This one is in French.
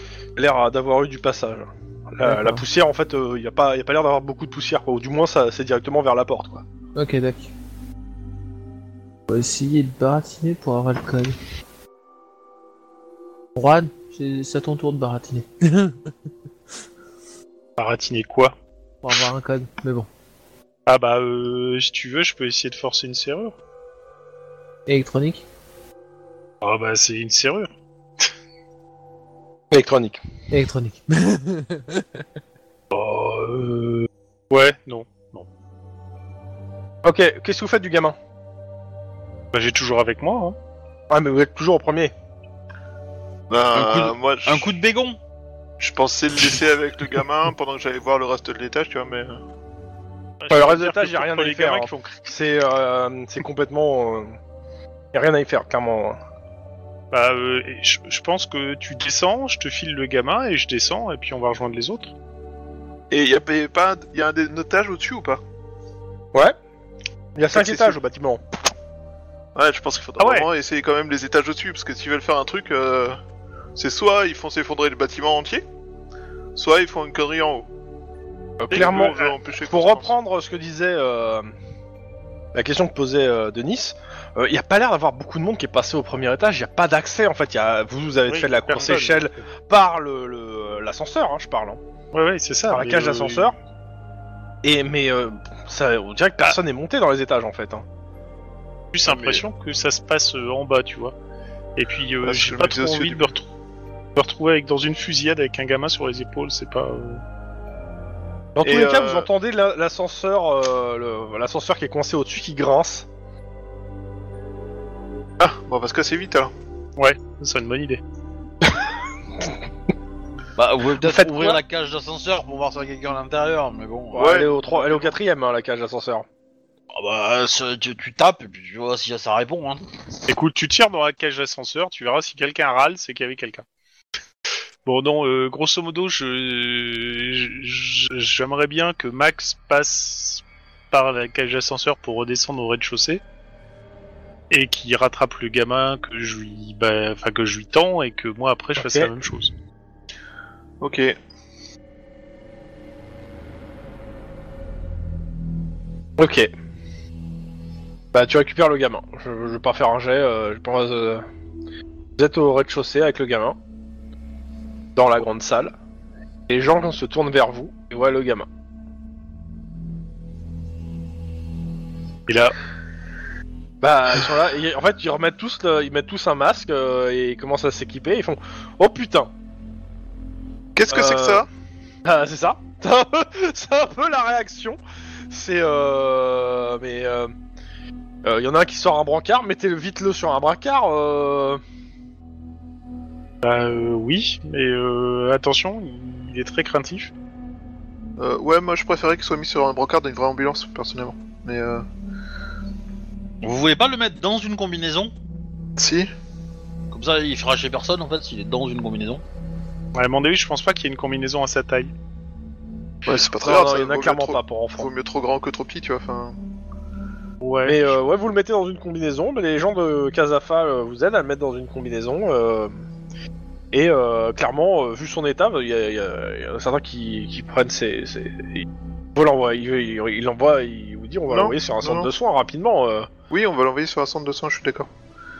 il a l'air d'avoir eu du passage. La, D'accord. la poussière, en fait, euh, il n'y a pas, il y a pas l'air d'avoir beaucoup de poussière. Quoi. Ou du moins, ça, c'est directement vers la porte. Quoi. Ok, d'accord. On va essayer de baratiner pour avoir le code. Juan, c'est c'est à ton tour de baratiner. Baratiner quoi pour avoir un code, mais bon. Ah bah, euh, si tu veux, je peux essayer de forcer une serrure. Électronique Ah bah, c'est une serrure. Électronique. Électronique. Euh... Ouais, non. Ok, qu'est-ce que vous faites du gamin Bah, j'ai toujours avec moi. Hein. Ah, mais vous êtes toujours au premier. Euh, Un Ben, coup moi, je, Un coup de bégon. je pensais le laisser avec le gamin pendant que j'allais voir le reste de l'étage, tu vois, mais. euh, Ouais, le Je reste veux de dire l'étage, que y a rien pour à y les faire. gamins hein. qui font cri- C'est, euh, c'est complètement. Il y a rien à y faire, clairement. Bah, euh, et je, je pense que tu descends, je te file le gamin et je descends et puis on va rejoindre les autres. Et y a, pas- y a pas un- y a un, des- un otage au-dessus ou pas Il y a cinq Accessible. étages au bâtiment. Ouais, je pense qu'il faudra Ah ouais. vraiment essayer quand même les étages au-dessus, parce que s'ils veulent faire un truc, euh, c'est soit ils font s'effondrer le bâtiment entier, soit ils font une connerie en haut. Ah, clairement, on veut empêcher Pour qu'on se pense. reprendre ce que disait euh, la question que posait euh, Denis, euh, il n'y a pas l'air d'avoir beaucoup de monde qui est passé au premier étage. Il n'y a pas d'accès en fait. Il Y a, vous, vous avez Oui, fait de la course personne. échelle par le- le- l'ascenseur, hein, je parle, hein, Ouais, ouais, c'est ça. par la mais, cage euh, d'ascenseur. Et mais euh, ça, on Ah. dirait que personne n'est monté dans les étages en fait. hein. J'ai plus l'impression que ça se passe euh, en bas, tu vois. Et puis, euh, Ah, c'est j'ai le pas mec trop des envie de me, retrou- me retrouver avec, dans une fusillade avec un gamin sur les épaules, c'est pas. euh, Dans tous Et, les cas, euh, vous entendez la- l'ascenseur, euh, le- l'ascenseur qui est coincé au-dessus qui grince. Ah, bon, on va se casser vite alors. Ça serait une bonne idée. Bah, vous pouvez faites peut-être ouvrir quoi la cage d'ascenseur pour voir s'il y a quelqu'un à l'intérieur, mais bon. Ouais. Elle est au, trois- elle est au quatrième hein, la cage d'ascenseur. Ah bah, ça, tu, tu tapes et puis tu vois si ça répond. Hein. Écoute, tu tires dans la cage d'ascenseur, tu verras si quelqu'un râle, c'est qu'il y avait quelqu'un. Bon, non, euh, grosso modo, je je- j'aimerais bien que Max passe par la cage d'ascenseur pour redescendre au rez-de-chaussée et qu'il rattrape le gamin que je lui, bah, enfin que je lui tends et que moi après je fasse Ok. la même chose. Ok. Ok. Bah tu récupères le gamin. Je, je vais pas faire un jet. euh, je pense. euh, Vous êtes au rez-de-chaussée avec le gamin dans la grande salle. Les gens se tournent vers vous et voient le gamin. Et là, Bah ils sont là. et en fait ils remettent tous, le- ils mettent tous un masque euh, et ils commencent à s'équiper. Ils font oh putain. Qu'est-ce que c'est que Euh, ça Bah c'est ça. C'est un peu- c'est un peu la réaction. C'est euh... mais euh... euh, y en a un qui sort un brancard. Mettez vite le sur un brancard. Euh... bah, euh, oui, mais euh, attention, il est très craintif. Euh, Ouais, moi je préférais qu'il soit mis sur un brocard d'une vraie ambulance, personnellement. Mais euh... Vous voulez pas le mettre dans une combinaison Si Comme ça, il fera chez personne en fait s'il est dans une combinaison. À mon avis, je pense pas qu'il y ait une combinaison à sa taille. Ouais, c'est pas très Non, grave. non, ça il y en a vaut mieux clairement trop- pas pour enfants. Vaut mieux trop grand que trop petit, tu vois, enfin... Ouais. Mais euh, ouais, vous le mettez dans une combinaison. Mais les gens de Casafa euh, vous aident à le mettre dans une combinaison. euh, et euh, clairement, euh, vu son état, il y, a- il y a- il y en a certains qui, qui prennent ses. ses- ils vous l'envoient. Ils ils- ils l'envoient. Ils vous disent on va Non, l'envoyer sur un centre non. de soins rapidement. euh. Oui, on va l'envoyer sur un centre de soins, je suis d'accord.